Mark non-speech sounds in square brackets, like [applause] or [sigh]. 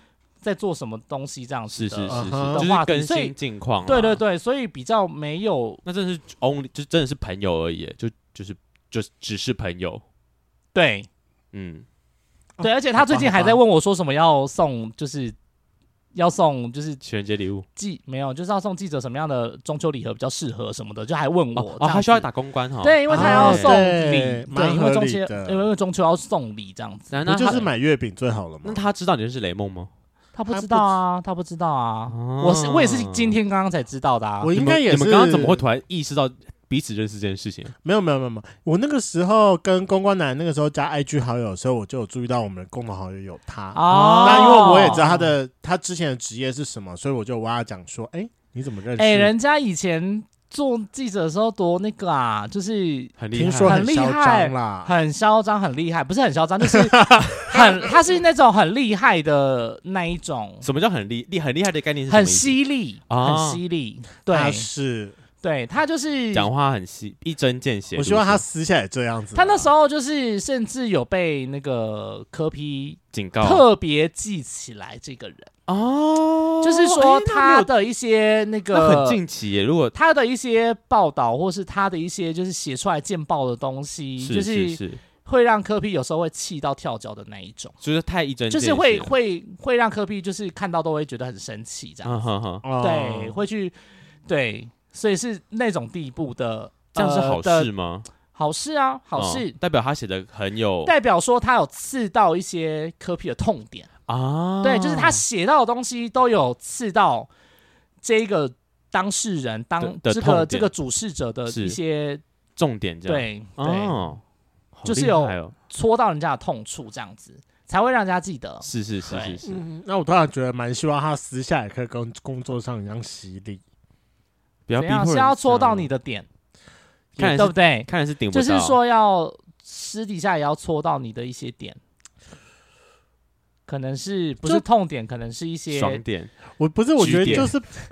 在做什么东西这样是子是的。是是，嗯就话是题更所以新近况啊。对对对，所以比较没有那真的是 only 就真的是朋友而已耶，就就是就只是朋友。对嗯，对，而且 [laughs] 他最近还在问我说什么要送，就是要送就是情人节礼物记没有，就是要送记者什么样的中秋礼盒比较适合什么的，就还问我哦，这哦样他需要子打公关哈。对，因为他要哎送啊对礼，蛮对，因为合中理秋的，因为中秋要送礼这样子，那不那就他是买月饼最好了吗那？他知道你认识雷梦吗？他不他知不道啊，他不知道啊，哦我是我也是今天刚刚才知道的啊我，你应们该也你是们刚刚怎么会突然意识到彼此认识这件事情？啊没有没有没有没有，我那个时候跟公关男那个时候加 IG 好友的时候，我就有注意到我们的共同好友有他。哦啊那因为我也知道他的他之前的职业是什么，所以我就挖讲说，哎，你怎么认识？哎，人家以前做记者的时候多那个啊，就是很厉害。听说很厉嚣害张啦，很嚣张，很厉害，不是很嚣 [laughs] 张，就是很，他是那种很厉害的那一种，什么叫很厉厉很厉害的概念是什么很意思犀利，啊很犀利，他对，是，对他就是讲话很细，一针见血。我希望他是不私下也这样子啦。啊他那时候就是甚至有被那个科批是警告特别记起来这个人，哦就是说哎那没他有的一些那那个很近期耶，如果他的一些报道，或是他的一些就是写出来见报的东西，是嗯就是是是，会让科批有时候会气到跳脚的那一种，就是太一针就见血是了，会会会让科批就是看到都会觉得很生气这样，嗯哼哼，哦对，会去对，所以是那种地步的，这样是呃好的事吗？好事啊，好事。嗯代表他写的很有代表说他有刺到一些科批的痛点，啊，对，就是他写到的东西都有刺到这个当事人、当的的这痛个点这个主事者的是一些重点这样，对对哦，好就是厉有害哦戳到人家的痛处，这样子才会让人家记得。是是是是对是，嗯那我突然觉得蛮希望他私下也可以跟工作上一样犀利。不要怎逼样迫是人家要戳到你，的点，看来对不是对？看来是顶不就到，是说要私底下也要戳到你的一些点，可能是不是就痛点，可能是一些爽点，我不是，我觉得据点就是